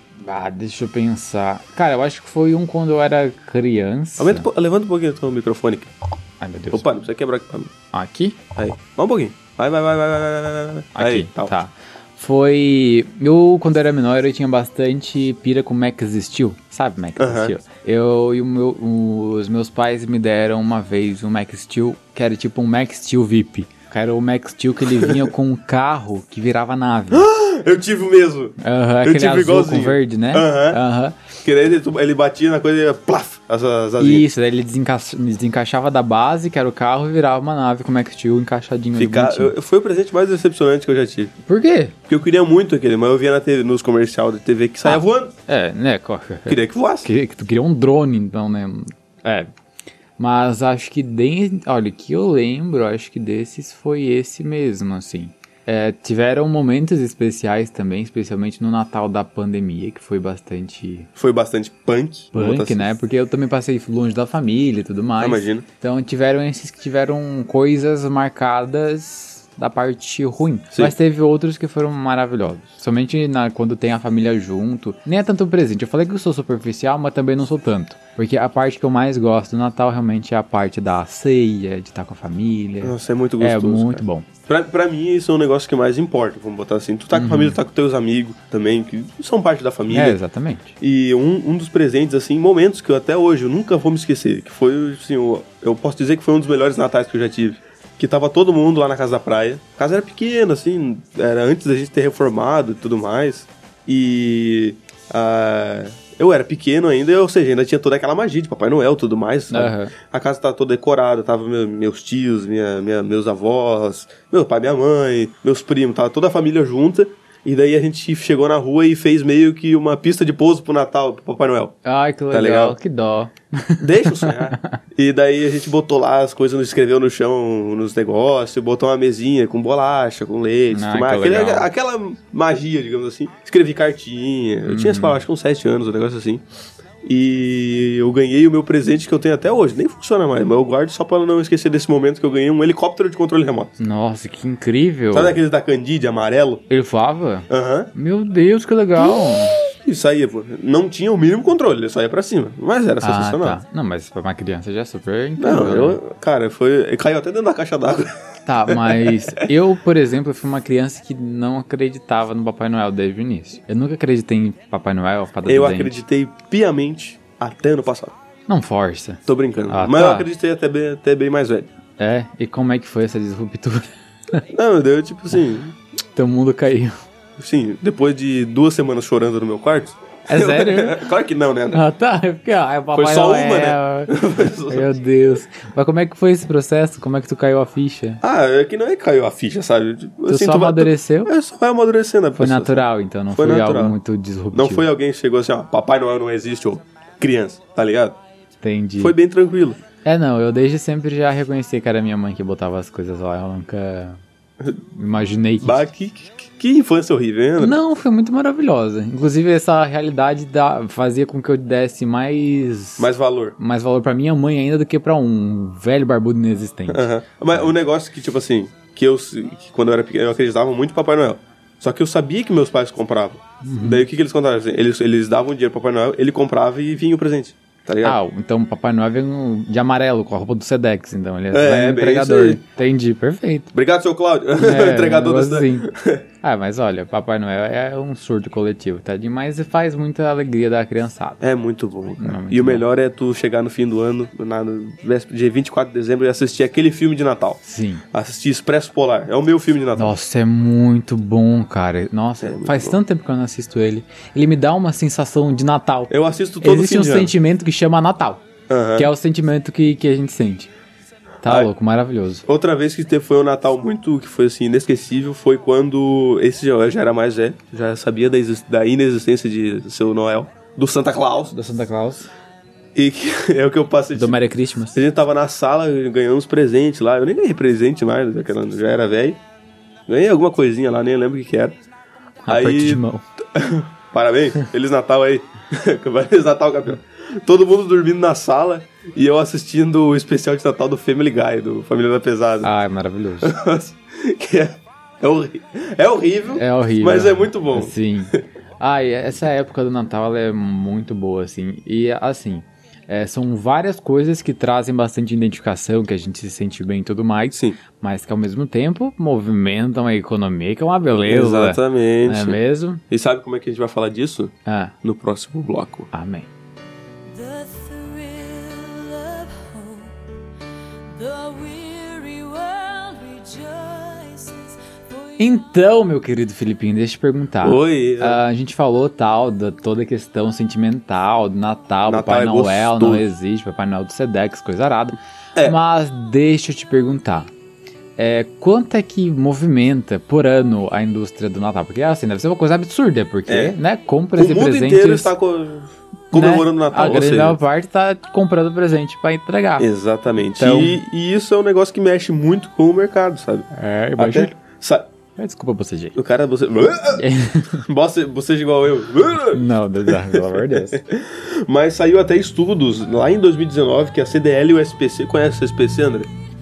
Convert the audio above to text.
Ah, deixa eu pensar. Cara, eu acho que foi um quando eu era criança. Aumenta, um po- levanta um pouquinho o teu microfone aqui. Ai, meu Deus. Opa, não precisa quebrar aqui pra mim. Aqui? Aí. Vai um pouquinho. Vai, vai, vai, vai, vai, vai, vai, vai, vai. Aqui, Aí, tal. tá. Foi. Eu, quando era menor, eu tinha bastante pira com Max Steel. Sabe Max Aham. Steel? Eu e o meu- os meus pais me deram uma vez um Max Steel que era tipo um Max Steel VIP. Que Era o Max Steel que ele vinha com um carro que virava nave. Eu tive o mesmo. Aham, eu aquele tive azul igualzinho. com verde, né? Aham. Aham. Que daí ele, tu- ele batia na coisa e ia, plaf, as, as asinhas. Isso, daí ele desenca- desencaixava da base, que era o carro, e virava uma nave com o Max Steel encaixadinho ali Ficar, bonitinho. eu- foi o presente mais decepcionante que eu já tive. Por quê? Porque eu queria muito aquele, mas eu via na TV, nos comercial da TV que saia Ah. voando. É, né, Coca? Queria que voasse. que, que tu queria um drone, então, né? É. Mas acho que desde. Olha, que eu lembro, acho que desses foi esse mesmo, assim. É, tiveram momentos especiais também, especialmente no Natal da pandemia, que foi bastante Foi bastante punk. vou botar punk, assim. né? Porque eu também passei longe da família e tudo mais. Ah, imagino. Então tiveram esses que tiveram coisas marcadas da parte ruim. Sim. Mas teve outros que foram maravilhosos. Somente na, quando tem a família junto. Nem é tanto presente. Eu falei que eu sou superficial, mas também não sou tanto. Porque a parte que eu mais gosto do Natal realmente é a parte da ceia, de estar com a família. Nossa, é muito é gostoso. muito cara. bom. Pra, pra mim, isso é um negócio que mais importa, vamos botar assim. Tu tá com a família, tu tá com teus amigos também, que são parte da família. Uhum. É, exatamente. E um, um dos presentes, assim, momentos que eu até hoje eu nunca vou me esquecer, que foi, assim, eu, eu posso dizer que foi um dos melhores natais que eu já tive. Que tava todo mundo lá na casa da praia. A casa era pequena, assim, era antes da gente ter reformado e tudo mais. E. ah, eu era pequeno ainda, ou seja, ainda tinha toda aquela magia de Papai Noel e tudo mais. sabe? Aham. A casa tava toda decorada, tava meu- meus tios, minha, minha- meus avós, meu pai, minha mãe, meus primos, tava toda a família junta. E daí a gente chegou na rua e fez meio que uma pista de pouso pro Natal, pro Papai Noel. Ai, que legal, Tá legal? que dó. Deixa eu sonhar. e daí a gente botou lá as coisas, escreveu no chão, nos negócios, botou uma mesinha com bolacha, com leite, Ah, tudo mais. que legal. Aquele- aquela magia, digamos assim. Escrevi cartinha. Eu tinha, sei Uhum. lá, acho que uns 7 anos, um negócio assim. E eu ganhei o meu presente que eu tenho até hoje. Nem funciona mais, mas eu guardo só pra não esquecer desse momento que eu ganhei um helicóptero de controle remoto. Nossa, que incrível. Sabe aqueles da Candide, amarelo? Ele voava? Aham. Meu Deus, que legal. E saía, pô. Não tinha o mínimo controle, ele saía pra cima. Mas era Ah, sensacional. tá. Não, mas pra uma criança já é super incrível. é Não, né? eu, cara, foi. Caiu até dentro da caixa d'água. Tá, mas eu, por exemplo, fui uma criança que não acreditava no Papai Noel desde o início. Eu nunca acreditei em Papai Noel, Fada Eu do Dente. acreditei piamente até ano passado. Não força. Tô brincando. Ah, mas tá. eu acreditei até bem, até bem mais velho. É, e como é que foi essa disruptura? Não, deu tipo assim. Teu mundo caiu. Sim, depois de duas semanas chorando no meu quarto. É sério? claro que não, né? André? Ah, tá. Eu fiquei, ah, é o Papai Foi só Noel. uma, né? Foi só- Meu Deus. Mas como é que foi esse processo? Como é que tu caiu a ficha? Ah, é que não é que caiu a ficha, sabe? Tipo, Tu só vai- amadureceu? É, só vai amadurecendo a Foi pessoa, natural, então, não Foi foi, natural. algo muito disruptivo. Não foi alguém que chegou assim, ó, Papai Noel não existe, ô, criança, tá ligado? Entendi. Foi bem tranquilo. É, não, eu desde sempre já reconheci que era minha mãe que botava as coisas lá. Eu nunca imaginei que Bah, que, que, que infância horrível, hein? André? Não, foi muito maravilhosa. Inclusive, essa realidade da, fazia com que eu desse mais, mais... Mais valor. valor pra minha mãe ainda do que pra um velho barbudo inexistente. Aham. Mas o negócio que, tipo assim, que eu, que quando eu era pequeno, eu acreditava muito em Papai Noel. Só que eu sabia que meus pais compravam. Uhum. Daí o que, que eles contaram? Eles, eles davam dinheiro pro Papai Noel, ele comprava e vinha o presente. Tá ligado? Ah, então o Papai Noel vem de amarelo, com a roupa do Sedex, então. Ele é, É, só um bem entregador. isso Entendi, perfeito. Obrigado, seu Cláudio. É, Entregador da negócio cidade. Ah, mas olha, Papai Noel é um surto coletivo, tá? Mas faz muita alegria da criançada. É muito bom. cara. É muito e o bom. melhor é tu chegar no fim do ano, na, no véspera- dia 24 de dezembro, e assistir aquele filme de Natal. Sim. Assistir Expresso Polar. É o meu filme de Natal. Nossa, é muito bom, cara. Nossa, É muito faz bom. tanto tempo que eu não assisto ele. Ele me dá uma sensação de Natal. Eu assisto todo Existe fim um de ano. sentimento que chama Natal. Aham. Que é o sentimento que, que a gente sente. Tá Ai. louco, maravilhoso. Outra vez que te- foi um Natal muito, que foi assim, inesquecível, foi quando. Esse já, eu já era mais velho, já sabia da, exis- da inexistência de seu Noel, do Santa Claus. Do Santa Claus. E que é o que eu passei de. Do Merry Christmas. A gente tava na sala ganhando uns presentes lá. Eu nem ganhei presente mais, aquela já era velho. Ganhei alguma coisinha lá, nem lembro o que, que era. Aperto de Aí. mão. Parabéns, Feliz Natal aí. Feliz Natal, campeão. Todo mundo dormindo na sala e eu assistindo o especial de Natal do Family Guy, do Família da Pesada. Ai, maravilhoso. que é, é, horri- é horrível. É horrível. Mas é muito bom. Sim. Ai, essa época do Natal ela é muito boa, assim. E, assim, é, são várias coisas que trazem bastante identificação, que a gente se sente bem e tudo mais. Sim. Mas que, ao mesmo tempo, movimentam a economia, que é uma beleza. Não Exatamente. é mesmo? e sabe como é que a gente vai falar disso? Ah, No próximo bloco. amém. The thrill of hope, the weary world rejoices. For Então, meu querido Filipinho, deixa eu te perguntar. Oi. é, Ah, a gente falou tal, da toda a questão sentimental, do Natal, Natal Papai é Noel gostoso. não existe, Papai Noel do Sedex, coisa arada. É. Mas deixa eu te perguntar. É, quanto é que movimenta por ano a indústria do Natal? Porque assim, deve ser uma coisa absurda, porque, É. né, compras o e mundo presentes. inteiro está co- comemorando o né, Natal. A ou grande seja, maior parte tá comprando presente pra entregar. Exatamente. Então- E, e isso é um negócio que mexe muito com o mercado, sabe? É, Até, sa- É, Desculpa você, gente. o cara, você. Boce- Boceja igual eu. Não, Deus, pelo amor de Deus. Mas saiu até estudos lá em 2019 que a CDL e o SPC. Conhece o SPC, André?